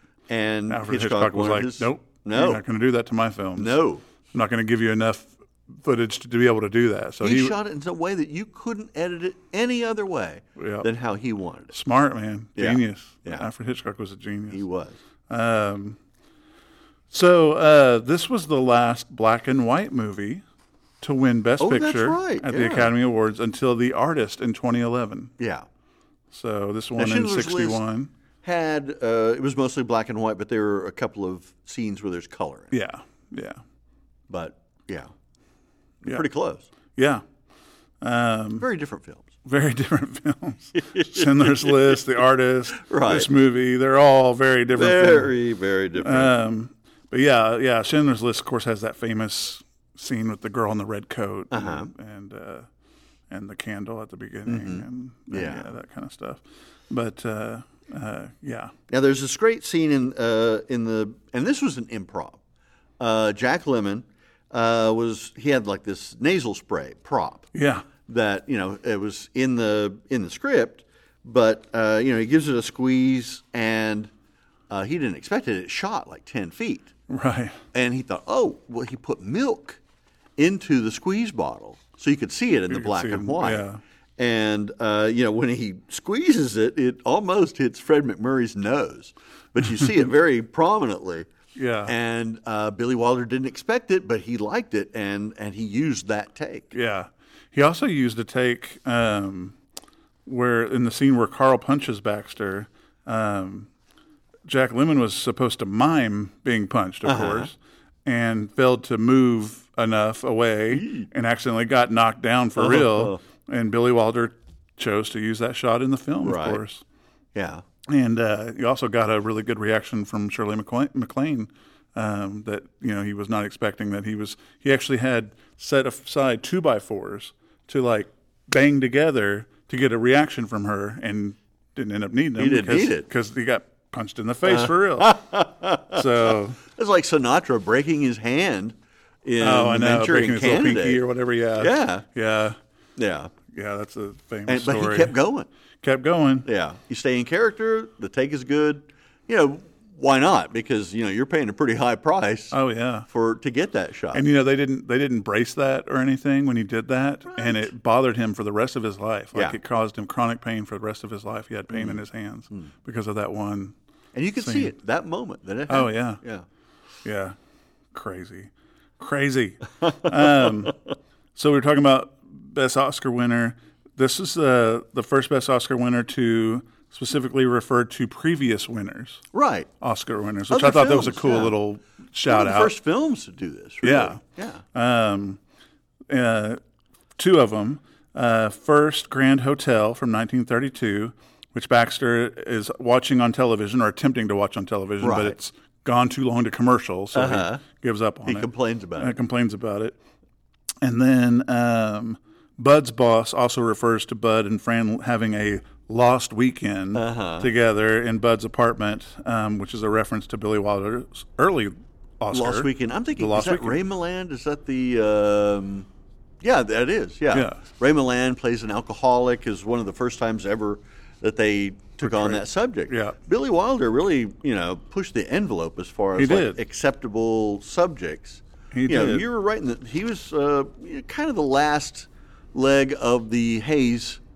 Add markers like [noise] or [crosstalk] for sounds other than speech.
And Alfred Hitchcock, Hitchcock, was wanted like, his- nope. no, You're not going to do that to my films. no. I'm not going to give you enough footage to, to be able to do that. So He, he, shot it in a way that you couldn't edit it any other way Yep. than how he wanted it. smart, man. Yeah. Genius. Yeah. Alfred Hitchcock was a genius. He was. Um, so uh, this was the last black and white movie to win Best Oh, that's Picture right, at the yeah. Academy Awards until The Artist in 2011. Yeah. So this one in Schindler's List- 61. had uh, it was mostly black and white, but there were a couple of scenes where there's color. In it. Yeah, yeah, But yeah, Yeah. pretty close. yeah. Very different films. Very [laughs] different films. Schindler's List, The Artist, Right. this movie. They're all very different. films. Very very different. Um, but yeah, yeah. Schindler's List, of course, has that famous scene with the girl in the red coat, and, and uh, and the candle at the beginning and uh, Yeah. that kind of stuff. But uh, uh, yeah, Now, there's this great scene in uh, in the, and this was an improv. Uh, Jack Lemon uh, was he had like this nasal spray prop yeah, [laughs] that you know it was in the in the script, but uh, you know he gives it a squeeze and uh, he didn't expect it. It shot like ten feet, right. and he thought, oh, well, he put milk into the squeeze bottle so you could see it in the could black see and it, white. yeah. And uh, you know when he squeezes it, it almost hits Fred McMurray's nose, but you see [laughs] it very prominently. Yeah. And uh, Billy Wilder didn't expect it, but he liked it, and and he used that take. Yeah. He also used a take um, where in the scene where Carl punches Baxter, um, Jack Lemon was supposed to mime being punched, of course, and failed to move enough away and accidentally got knocked down for real. And Billy Wilder chose to use that shot in the film, Right. of course. Yeah. And uh, you also got a really good reaction from Shirley McLean, MacLaine um, that you know he was not expecting that he was. He actually had set aside two by fours to like bang together to get a reaction from her, and didn't end up needing them. didn't because, need it. because he got punched in the face for [laughs] real. so It's like Sinatra breaking his hand in oh, I the know, Manchurian breaking his little Candidate. pinky or whatever. Yeah, Yeah. yeah, yeah, yeah. That's a famous and, but story. he kept going. Kept going. Yeah, you stay in character. The take is good. You know why not? Because you know you're paying a pretty high price Oh yeah. for to get that shot. And you know they didn't they didn't brace that or anything when he did that, and it bothered him for the rest of his life. Like Yeah. Mm. it caused him chronic pain for the rest of his life. He had pain in his hands because of that one. And you can see it that moment that it. Happened. Oh yeah, yeah. yeah, crazy, crazy. [laughs] um, so we were talking about best Oscar winner. This is the the first best Oscar winner to specifically refer to previous winners, Right. Oscar winners, which I Other thought that was a films, cool yeah. little One shout of the out. first films to do this. Really. Yeah. Yeah. um, uh, two of them. Uh, first, Grand Hotel from 1932, which Baxter is watching on television or attempting to watch on television, Right. Uh-huh. but it's gone too long to commercial, so he gives up on He it. complains about Uh, it. complains about it. And then um, Bud's boss also refers to Bud and Fran having a lost weekend Uh-huh. together in Bud's apartment, um, which is a reference to Billy Wilder's early Oscar. Lost Weekend. I'm thinking. The Lost is that Weekend. Ray Milland? Is that the? Um, yeah, that is. Yeah. Yeah. Ray Milland plays an alcoholic. Is one of the first times ever that they took on that subject. Yeah. Billy Wilder really, you know, pushed the envelope as far as He like, did. acceptable subjects. He you Know, did. you were right in that he was uh, you know, kind of the last leg of the Hayes